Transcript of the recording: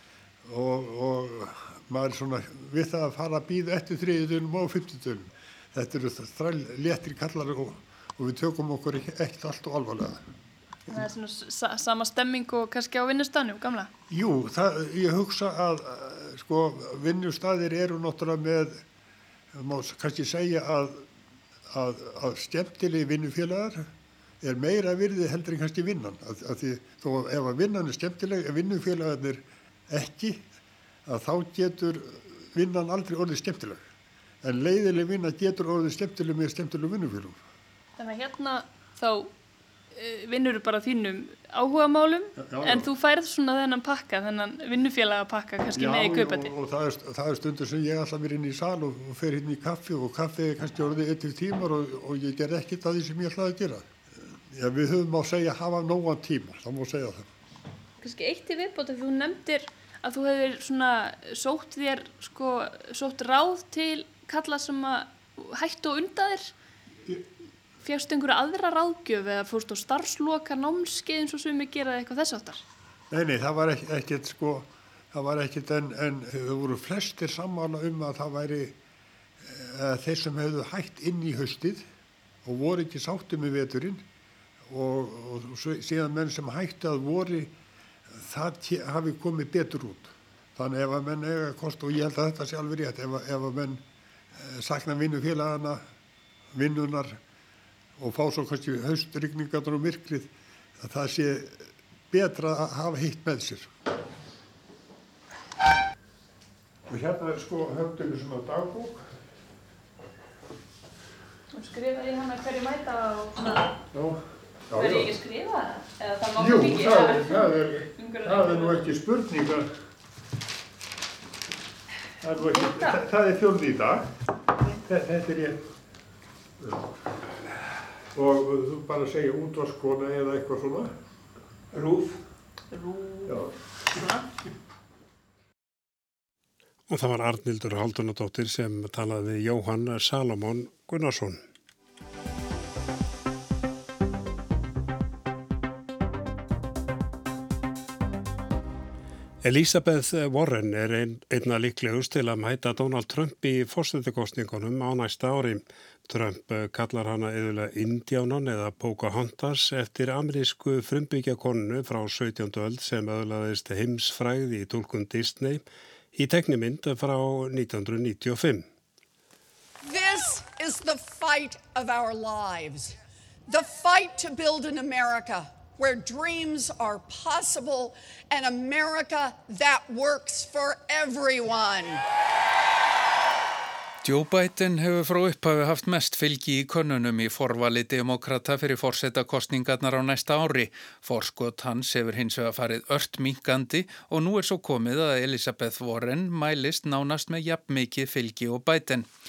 og, og maður svona við það að fara að býða eftir þriðutunum og fymtutunum. Þetta eru þræl léttir kallar og og við tökum okkur ekkert allt og alvarlega. Það er svona sama stemming og kannski á vinnustanum, gamla? Jú, það, ég hugsa að sko vinnustadir eru náttúrulega með, má kannski segja að, að, að skemmtilegi vinnufélagar er meira virði heldur en kannski vinnan. Að, að því, þó ef að vinnan er skemmtileg, ef vinnufélagarnir ekki, að þá getur vinnan aldrei orðið skemmtileg. En leiðileg vinna getur orðið skemmtileg með skemmtileg vinnufélagum. Þannig að hérna þá vinnur þú bara þínum áhuga málum já, já. en þú færð svona þennan pakka, þennan vinnufélaga pakka kannski já, með í kaupati. Já og það er, það er stundur sem ég alltaf verið inn í sal og, og fer hérna í kaffi og kaffi er kannski orðið eittir tímar og, og ég ger ekkert að því sem ég ætlaði að gera. Já við höfum á að segja hafa nógan tíma, þá má segja það. Kannski eitt í viðbóti þú nefndir að þú hefur svona sótt þér sko, sótt ráð til kalla sem að hættu og undaðir Fjárstu einhverju aðra ráðgjöf eða fórstu starfsloka, námskeið eins og sem við geraði eitthvað þess áttar? Nei, nei, það var ekkert sko, það var ekkert en, en þau voru flestir sammála um að það væri uh, þeir sem hefðu hægt inn í höstið og voru ekki sáttið með veturinn og, og síðan menn sem hætti að voru það hafi komið betur út. Þannig ef að menn eiga kost og ég held að þetta sé alveg rétt ef, að menn uh, sakna vinnu félagana, vinnunar og fá svo kannski haustrykningarnar og myrkrið að það sé betra að hafa hitt með sér. Og hérna er sko höfndinu sem að dagbók. Þú skrifaði hana hverju mæta og svona... Verður ég ekki skrifa? Eða það má Jú, ekki? það er, það er, það er nú ekki spurning að... Það er, nú ekki, það, er fjörði í dag. Þetta er ég og þú bara segja útvarskona eða eitthvað svona? Rúf rúf og það var Arnildur Haldunadóttir sem talaði við Jóhann Salomón Gunnarsson. Elisabeth Warren er ein, einna líklegust til að mæta Donald Trump í fórstöðukostningunum á næsta ári. Trump kallar hana yfirlega Indiánan eða Pocahontas eftir amerísku frumbyggjakonu frá 17. öld sem öðlaðist heimsfræði í tólkun Disney í teknimynd frá 1995. This is the fight of our lives. The fight to build an America where dreams are possible, and America that works for everyone. Joe Biden hefur frá upphafi haft mest fylgi í konunum í forvali demokrata fyrir fórsetakostningarnar á næsta ári. Forskot hans hefur hins vegar farið ört minkandi og nú er svo komið að Elisabeth Warren mælist nánast með jafn mikið fylgi og Biden.